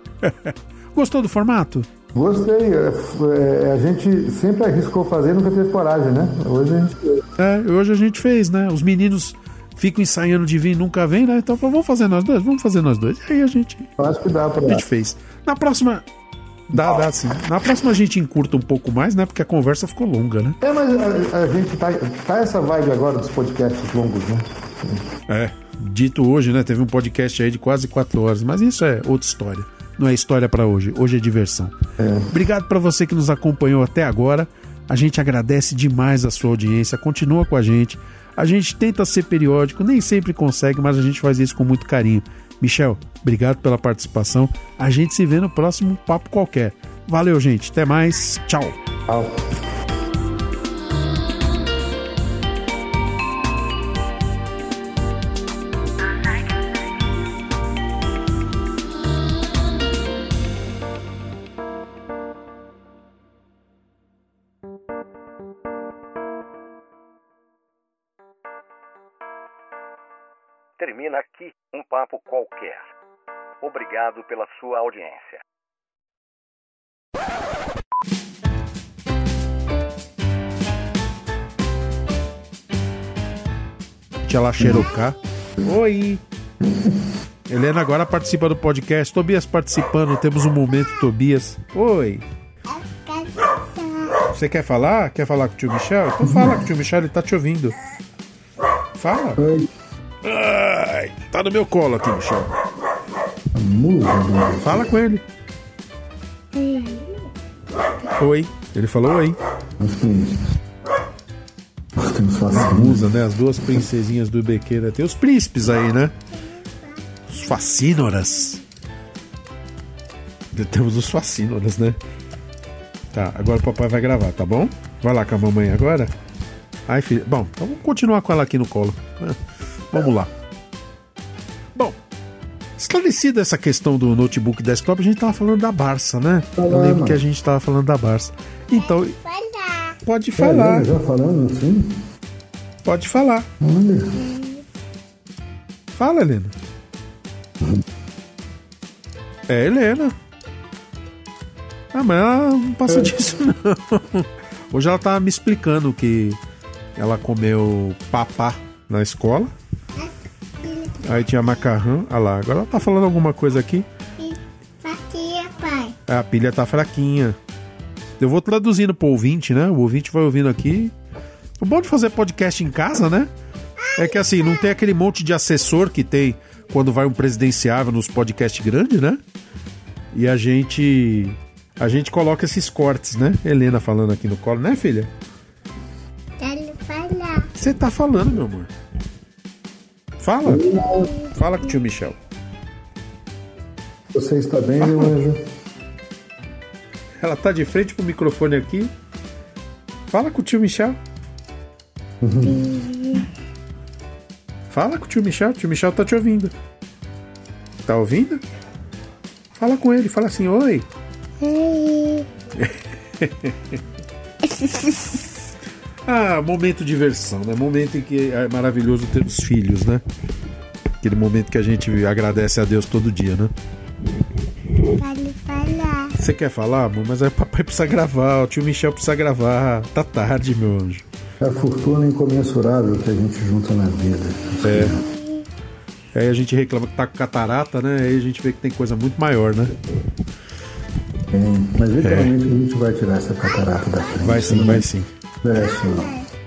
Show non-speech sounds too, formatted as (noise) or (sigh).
(laughs) Gostou do formato? Gostei. É, é, a gente sempre arriscou fazer e nunca teve coragem, né? Hoje a gente. É, hoje a gente fez, né? Os meninos ficam ensaiando de vir e nunca vem, né? Então falou, vamos fazer nós dois? Vamos fazer nós dois. E aí a gente, Eu acho que dá pra. a gente fez. Na próxima. Dá, dá sim. Na próxima a gente encurta um pouco mais, né? Porque a conversa ficou longa, né? É, mas a, a gente tá, tá essa vibe agora dos podcasts longos, né? É. Dito hoje, né? Teve um podcast aí de quase quatro horas, mas isso é outra história. Não é história pra hoje. Hoje é diversão. Obrigado pra você que nos acompanhou até agora. A gente agradece demais a sua audiência. Continua com a gente. A gente tenta ser periódico, nem sempre consegue, mas a gente faz isso com muito carinho. Michel, obrigado pela participação. A gente se vê no próximo Papo Qualquer. Valeu, gente. Até mais. Tchau. Tchau. Termina aqui um papo qualquer. Obrigado pela sua audiência. Tia lá Xerocá. Oi. Helena agora participa do podcast. Tobias participando. Temos um momento, Tobias. Oi. Você quer falar? Quer falar com o tio Michel? Então fala com o tio Michel, ele tá te ouvindo. Fala. Oi. Ai, tá no meu colo aqui, né? Fala com ele. Oi. Ele falou oi. Musa, né? As duas princesinhas do Bequeira. Tem os príncipes aí, né? Os facínoras. Temos os facínoras, né? Tá, agora o papai vai gravar, tá bom? Vai lá com a mamãe agora. Ai, filha. Bom, então vamos continuar com ela aqui no colo. Vamos lá. Bom, esclarecida essa questão do notebook desktop, a gente tava falando da Barça, né? Eu lembro que a gente tava falando da Barça. Então, Falar. pode É, falar, já falando assim? pode falar. Olha. Fala, Helena. É, Helena. Ah, mas ela não passa disso, não. Hoje ela tava me explicando que ela comeu papá na escola. Aí tinha macarrão. Ah lá, agora ela tá falando alguma coisa aqui. Aqui é pai. A pilha tá fraquinha. Eu vou traduzindo pro ouvinte, né? O ouvinte vai ouvindo aqui. O bom de fazer podcast em casa, né? É que assim, não tem aquele monte de assessor que tem quando vai um presidenciável nos podcasts grandes, né? E a gente. A gente coloca esses cortes, né? Helena falando aqui no colo, né, filha? Quero falar. Você tá falando, meu amor. Fala. Fala com o tio Michel. Você está bem, meu anjo? (laughs) Ela tá de frente pro microfone aqui. Fala com o tio Michel. Fala com o tio Michel. O tio Michel tá te ouvindo. Tá ouvindo? Fala com ele. Fala assim: Oi. Ei. (laughs) Ah, momento de diversão, né? Momento em que é maravilhoso ter os filhos, né? Aquele momento que a gente agradece a Deus todo dia, né? Quero falar. Você quer falar, amor? Mas aí o papai precisa gravar, o tio Michel precisa gravar. Tá tarde, meu anjo. É a fortuna incomensurável que a gente junta na vida. É. Aí a gente reclama que tá com catarata, né? Aí a gente vê que tem coisa muito maior, né? Tem. Mas literalmente a gente vai tirar essa catarata da frente. Vai sim, Não vai sim. Merece, não.